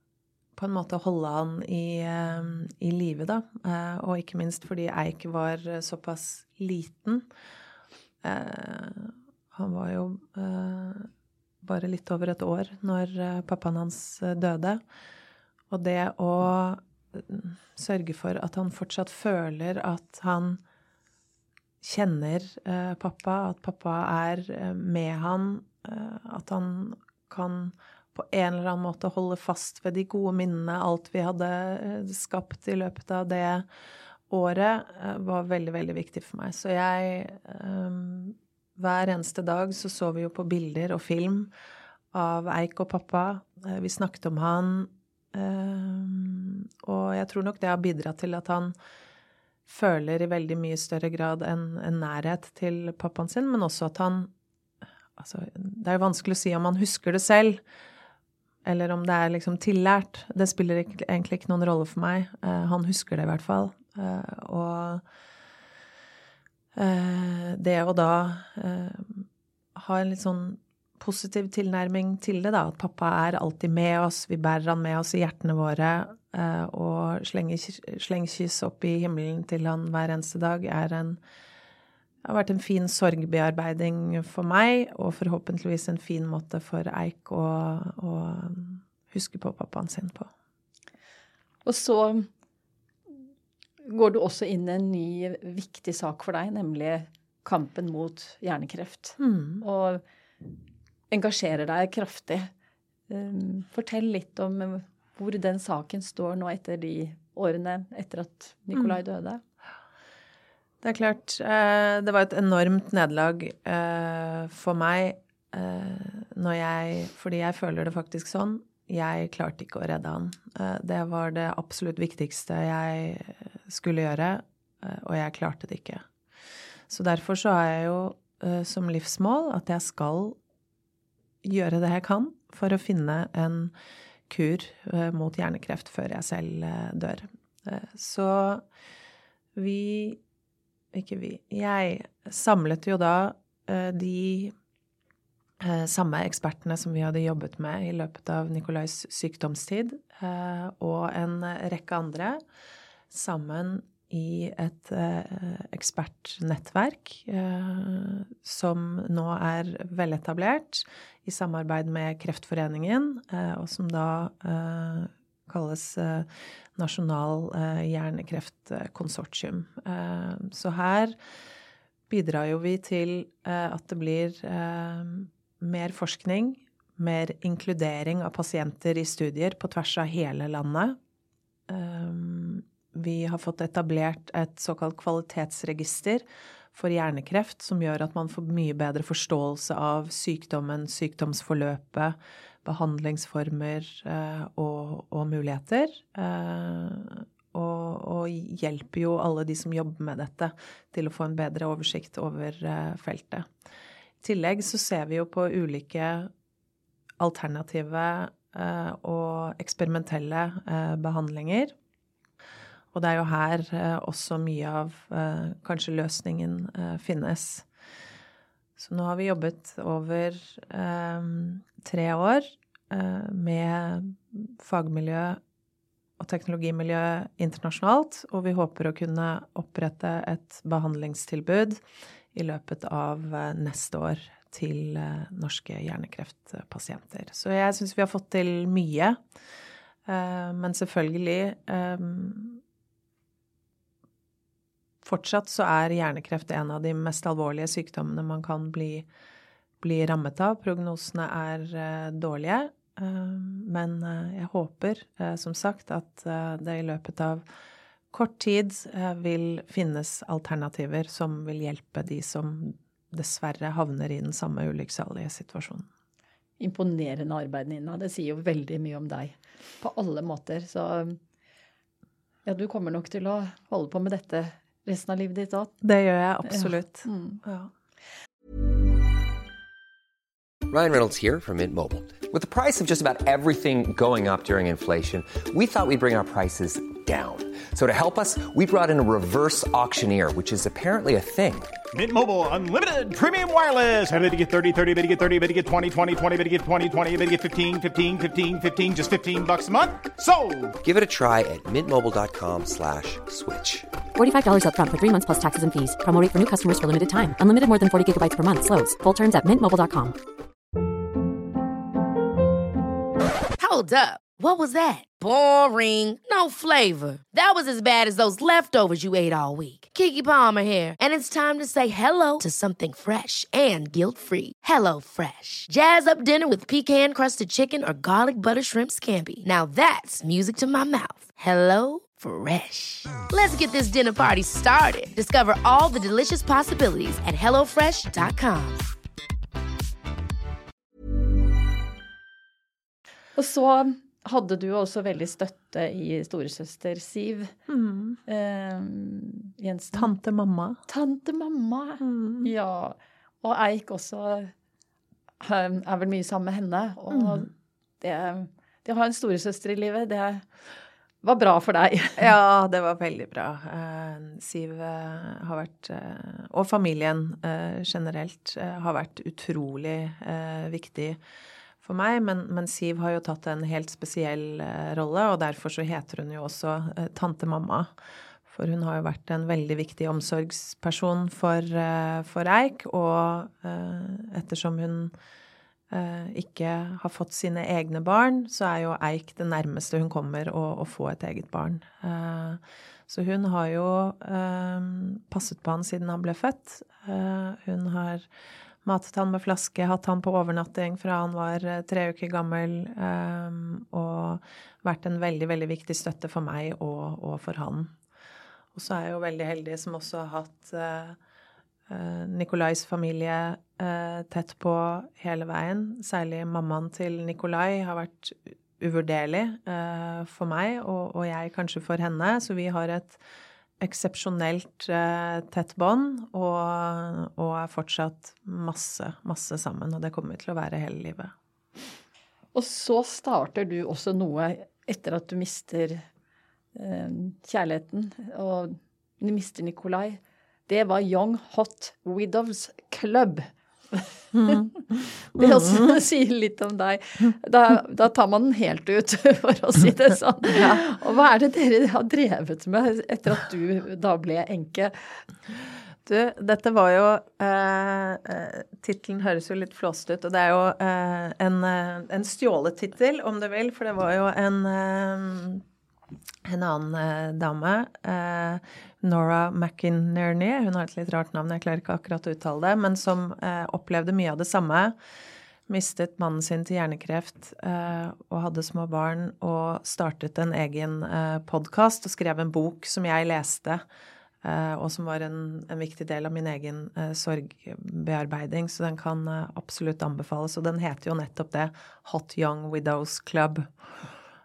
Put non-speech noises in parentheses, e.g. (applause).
på en måte holde han i, eh, i live, da. Eh, og ikke minst fordi Eik var såpass liten. Eh, han var jo bare litt over et år når pappaen hans døde. Og det å mm, sørge for at han fortsatt føler at han kjenner pappa, at pappa er med han, at han kan på en eller annen måte holde fast ved de gode minnene, alt vi hadde eh, skapt i løpet av det året, eh, var veldig, veldig viktig for meg. Så jeg um, Hver eneste dag så så vi jo på bilder og film av Eik og pappa. Eh, Vi snakket om han. Um, Og jeg tror nok det har bidratt til at han føler i veldig mye større grad en, en nærhet til pappaen sin, men også at han Altså, det er jo vanskelig å si om han husker det selv, eller om det er liksom tillært. Det spiller ikke, egentlig ikke noen rolle for meg. Uh, han husker det i hvert fall. Uh, og eh, det å da ha en litt sånn positiv tilnærming til det, da. At pappa er alltid med oss, vi bærer han med oss i hjertene våre. og slenger, slenger kyss opp i himmelen til han hver eneste dag, er en det har vært en fin sorgbearbeiding for meg, og forhåpentligvis en fin måte for Eik å, å huske på pappaen sin på. Og så går du også inn i en ny viktig sak for deg, nemlig kampen mot hjernekreft. Og engasjerer deg kraftig. Um, Fortell litt om hvor den saken står nå etter de årene etter at Nikolai døde. Det er klart, eh, det var et enormt nederlag eh, for meg eh, når jeg Fordi jeg føler det faktisk sånn. Jeg klarte ikke å redde han. Det var det absolutt viktigste jeg skulle gjøre, og jeg klarte det ikke. Så derfor så har jeg jo som livsmål at jeg skal gjøre det jeg kan for å finne en kur mot hjernekreft før jeg selv dør. Så vi ikke vi. Jeg samlet jo da uh, de uh, samme ekspertene som vi hadde jobbet med i løpet av Nikolais sykdomstid, uh, og en rekke andre, sammen i et ekspertnettverk som nå er veletablert i samarbeid med Kreftforeningen, og som da kalles eh, Nasjonal eh, hjernekreftkonsortium. Eh, så her bidrar jo vi til at det blir mer forskning, mer inkludering av pasienter i studier på tvers av hele landet. Vi har fått etablert et såkalt kvalitetsregister for hjernekreft, som gjør at man får mye bedre forståelse av sykdommen, sykdomsforløpet, behandlingsformer eh, og, og, muligheter. Eh, og, og, hjelper jo alle de som jobber med dette, til å få en bedre oversikt over eh, feltet. I tillegg så ser vi jo på ulike alternative og eksperimentelle eh, behandlinger. Og det er jo her også mye av kanskje løsningen finnes. Så nå har vi jobbet over tre år med fagmiljø og teknologimiljø internasjonalt, og vi håper å kunne opprette et behandlingstilbud i løpet av neste år til norske hjernekreftpasienter. Så jeg syns vi har fått til mye. Men selvfølgelig Fortsatt så er hjernekreft en av de mest alvorlige sykdommene man kan bli, bli rammet av. Prognosene er uh, dårlige. Uh, men uh, jeg håper, som sagt, at det i løpet av kort tid vil finnes alternativer som vil hjelpe de som dessverre havner i den samme ulykksalige situasjonen. Imponerende arbeid, Nina. Det sier jo veldig mye om deg på alle måter. Så ja, du kommer nok til å holde på med dette resten av livet ditt òg. Det gjør jeg absolutt. Ja. Mm. ja. Ryan Reynolds here from Mint Mobile. With the price of just about everything going up during inflation, we thought we'd bring our prices down. So to help us, we brought in a reverse auctioneer, which is apparently a thing. Mint Mobile unlimited premium wireless. Ready to get 30, 30, bit to get 30, bit to get 20, 20, 20, bit to get 20, 20, bit to get 15, 15, 15, 15 just 15 bucks a month. So, Give it a try at mintmobile.com/switch. slash $45 up front for 3 months plus taxes and fees. Promo for new customers for limited time. Unlimited more than 40 gigabytes per month slows. Full terms at mintmobile.com. Hold up. What was that? Boring. No flavor. That was as bad as those leftovers you ate all week. Kiki Palmer here, and it's time to say hello to something fresh and guilt-free. Hello Fresh. Jazz up dinner with pecan-crusted chicken or garlic butter shrimp scampi. Now that's music to my mouth. Hello Fresh. Let's get this dinner party started. Discover all the delicious possibilities at hellofresh.com. Og så hadde du også veldig støtte i storesøster Siv mm. eh, Jensen. Tante mamma. Tante mamma, mm. ja. Og Eik også er vel mye sammen med henne. Og mm. det, det å ha en storesøster i livet, det var bra for deg. (laughs) ja, det var veldig bra. Uh, Siv uh, har vært, uh, og familien generelt, har vært utrolig viktig for meg, men, men, Siv har jo tatt en helt spesiell eh, rolle, og derfor så heter hun jo også eh, tante mamma. For hun har jo vært en veldig viktig omsorgsperson for, eh, for Eik, og eh, ettersom hun ikke har fått sine egne barn, så er jo Eik det nærmeste hun kommer å, å få et eget barn. Så hun har jo passet på han siden han ble født. hun har matet han med flaske, hatt han på overnatting fra han var eh, tre uker gammel, um, og vært en veldig, veldig viktig støtte for meg og, og, for han. Og så er jeg jo veldig heldig som også har hatt uh, uh, Nikolais familie tett på hele veien. Særlig mammaen til Nikolai har vært uvurderlig for meg, og jeg kanskje for henne. Så vi har et eksepsjonelt eh, tett bånd og, og, er fortsatt masse, masse sammen. Og det kommer vi til å være hele livet. Og så starter du også noe etter at du mister eh, kjærligheten, og du mister Nikolai. Det var Young Hot Widows Club. Mm. det også sier litt om deg. Da, da, tar man den helt ut, (laughs) for å si det sånn. Og hva er det dere har drevet med etter at du da ble enke? Du, dette var jo eh, eh Tittelen høres jo litt flåsete ut, og det er jo eh, en, eh, en stjålet tittel, om du vil, for det var jo en eh, en annen eh, dame, Nora McInerney, hun har et litt rart navn, jeg klarer ikke akkurat å uttale det, men som eh, opplevde mye av det samme. Mistet mannen sin til hjernekreft eh, og hadde små barn og startet en egen eh, podkast og skrev en bok som jeg leste eh, og som var en, en, viktig del av min egen eh, sorgbearbeiding, så den kan eh, absolutt anbefales. Og den heter jo nettopp det, Hot Young Widows Club.